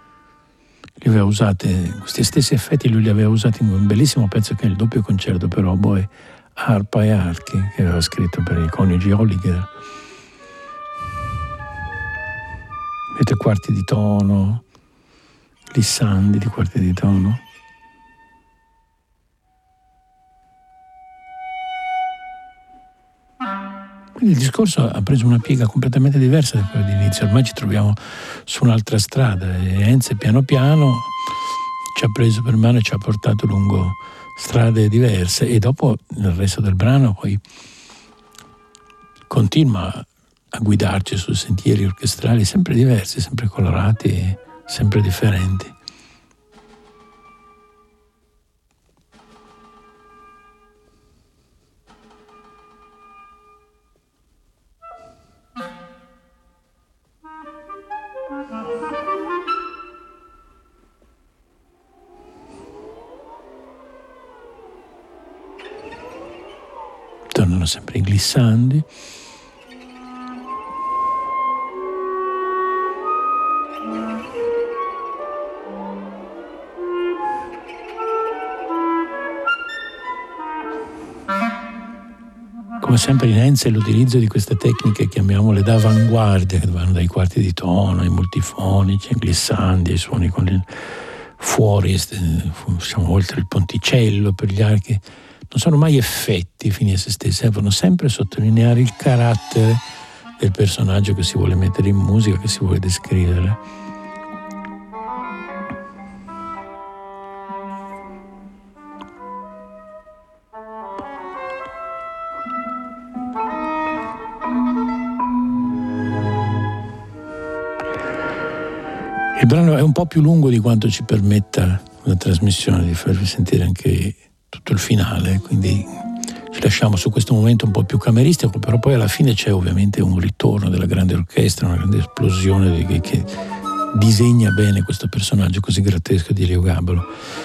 Lui aveva usate, questi stessi effetti lui li aveva usati in un bellissimo pezzo che è il doppio concerto per oboe, arpa e archi, che aveva scritto per i coniugi Holliger. Vedete quarti di tono, glissandi di quarti di tono. Quindi il discorso ha preso una piega completamente diversa da quella di inizio, ormai ci troviamo su un'altra strada e Enze piano piano ci ha preso per mano e ci ha portato lungo strade diverse e dopo nel resto del brano poi continua a guidarci su sentieri orchestrali sempre diversi, sempre colorati, sempre differenti. Sempre i glissandi. Come sempre in Enze l'utilizzo di queste tecniche, chiamiamole d'avanguardia, che vanno dai quarti di tono, ai multifonici, ai glissandi, ai suoni con il fuori, diciamo, oltre il ponticello per gli archi non sono mai effetti fini a se stessi, servono sempre sottolineare il carattere del personaggio che si vuole mettere in musica, che si vuole descrivere. Il brano è un po' più lungo di quanto ci permetta la trasmissione di farvi sentire anche tutto il finale, quindi ci lasciamo su questo momento un po' più cameristico, però poi alla fine c'è ovviamente un ritorno della grande orchestra, una grande esplosione che, che disegna bene questo personaggio così grottesco di Elio Gabalo.